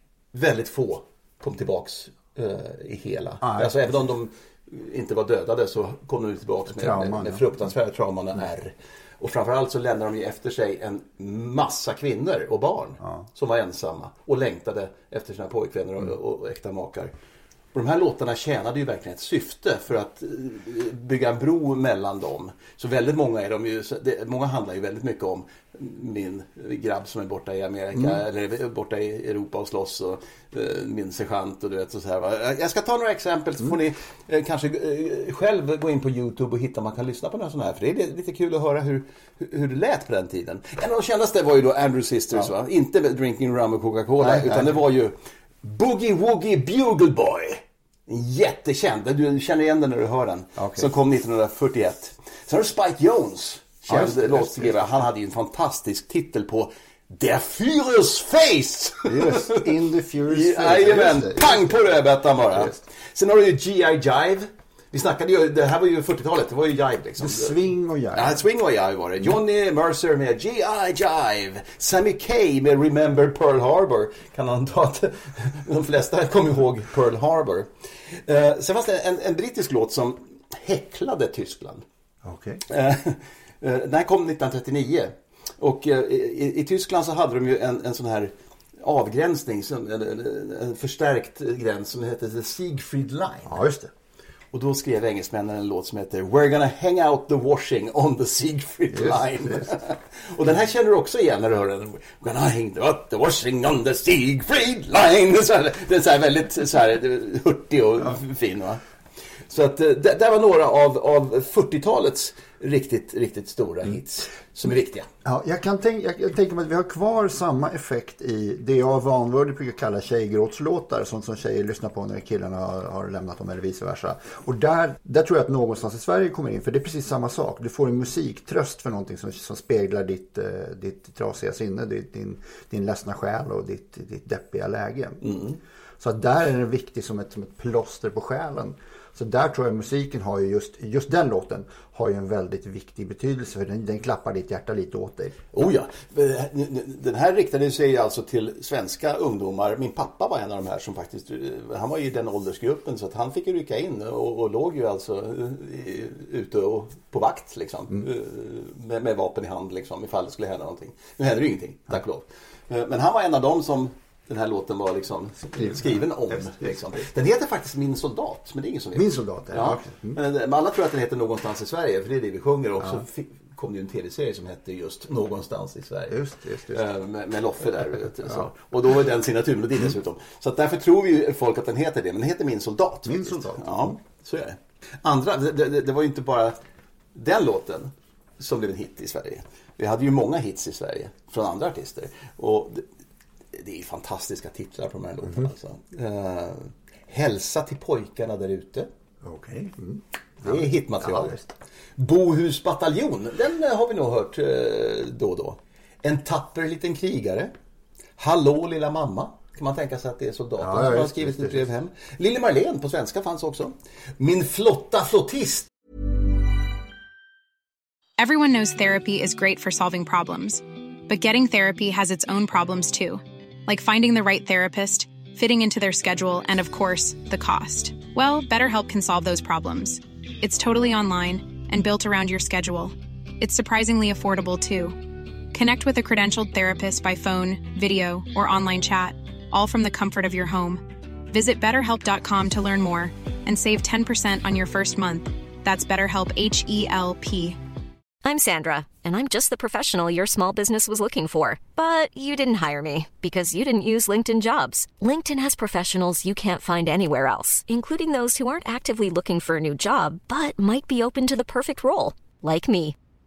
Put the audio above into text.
Väldigt få kom tillbaks i hela. Ah, alltså även om de inte var dödade så kom de tillbaka med, Trauma, med, med fruktansvärda trauman och ärr. Och framförallt så lämnade de ju efter sig en massa kvinnor och barn ja. som var ensamma och längtade efter sina pojkvänner och, och, och äkta makar. Och de här låtarna tjänade ju verkligen ett syfte för att eh, bygga en bro mellan dem. Så väldigt många är de ju, många handlar ju väldigt mycket om min grabb som är borta i Amerika eller borta i Europa och slåss och eh, min sergeant och du vet så här. va. Jag ska ta några exempel så får ni eh, kanske eh, själv gå in på Youtube och hitta om man kan lyssna på några sådana här. För det är lite kul att höra hur, hur- det lät på den tiden. En av de kändaste var ju då Andrew Sisters va? Inte Drinking Rum och Coca-Cola utan nej. det var ju Boogie Woogie Bugle Boy. Jättekänd, du känner igen den när du hör den. Okej. Som kom 1941. Sen har du Spike Jones. Ja, Känd det, låtskrivare. Han hade ju en fantastisk titel på Der Führers Face. Just, In the Furious Face. Jajamän, pang på rödbetan bara. Just. Sen har du ju G.I. Jive. Vi snackade ju, det här var ju 40-talet, det var ju Jive liksom. Swing och jive. Ja, Swing och Jive var det. Johnny Mercer med G.I. Jive. Sammy Kaye med Remember Pearl Harbor. Kan anta att de flesta kommer ihåg Pearl Harbor. Eh, sen fanns det en, en brittisk låt som häcklade Tyskland. Okej. Eh, eh, Den här kom 1939. Och eh, i, i Tyskland så hade de ju en, en sån här avgränsning, en, en förstärkt gräns som hette The Siegfried Line. Ja, just det. Och då skrev engelsmännen en låt som heter We're gonna hang out the washing on the Siegfried line. och den här känner du också igen när du hör den. We're gonna hang out the washing on the Siegfried line. Så här, den är så här väldigt så här, hurtig och fin. Va? Så att eh, det var några av, av 40-talets riktigt, riktigt stora Mm. hits som är viktiga. Ja, jag kan tänka, mig att vi har kvar samma effekt i det jag vanvördigt brukar kalla tjejgråtslåtar. Sånt som tjejer lyssnar på när killarna har, har lämnat dem eller vice versa. Och där, där tror jag att någonstans i Sverige kommer in. För det är precis samma sak. Du får en musiktröst för någonting som, som speglar ditt, eh, ditt trasiga sinne. Ditt, din, din ledsna själ och ditt, ditt deppiga läge. Så att där är den viktig som ett, som ett plåster på själen. Så där tror jag musiken har ju just, just den låten har ju en väldigt viktig betydelse för den, den klappar ditt hjärta lite åt dig. Oh ja. Den här riktade sig alltså till svenska ungdomar. Min pappa var en av de här som faktiskt, han var i den åldersgruppen så att han fick ju rycka in och, och låg ju alltså ute och på vakt liksom. Eh, Med, med vapen i hand liksom ifall det skulle hända någonting. Nu händer ju ingenting, tack och lov. Men han var en av dem som den här låten var liksom skriven om. Liksom. Den heter faktiskt Min soldat, men det är ingen som vet. Min soldat, ja. ja. Okej. Men alla tror att den heter Någonstans i Sverige, för det är det vi sjunger. Och så fi- kom det ju en tv-serie som hette just Någonstans i Sverige. Just just just. Eh, Med, med Loffe där. Vet så. Och då var den signaturmelodin dessutom. Så därför tror ju folk att den heter det. Men den heter Min soldat. Min faktiskt. soldat. Ja, så är det. Andra, det, det, det var ju inte bara den låten som blev en hit i Sverige. Vi hade ju många hits i Sverige från andra artister. Och det, är fantastiska titlar på de här låtarna. Alltså. Eh, Hälsa till pojkarna där ute. Okej. Mm. Det är hitmaterial. Ja, visst. Bohus bataljon, den eh, har vi nog hört eh, då och då. En tapper liten krigare. Hallå lilla mamma. Kan man tänka sig att det är soldaten Ja, som har skrivit ett brev hem. Lille Marlene på svenska fanns också. Min flotta flottist. Everyone knows therapy is great for solving problems, but getting therapy has its own problems too, like finding the right therapist, fitting into their schedule, and of course, the cost. Well, BetterHelp can solve those problems. It's totally online and built around your schedule. It's surprisingly affordable too. Connect with a credentialed therapist by phone, video, or online chat, all from the comfort of your home. Visit betterhelp.com to learn more and save 10% on your first month. That's BetterHelp H E L P. I'm Sandra, and I'm just the professional your small business was looking for. But you didn't hire me because you didn't use LinkedIn jobs. LinkedIn has professionals you can't find anywhere else, including those who aren't actively looking for a new job but might be open to the perfect role, like me.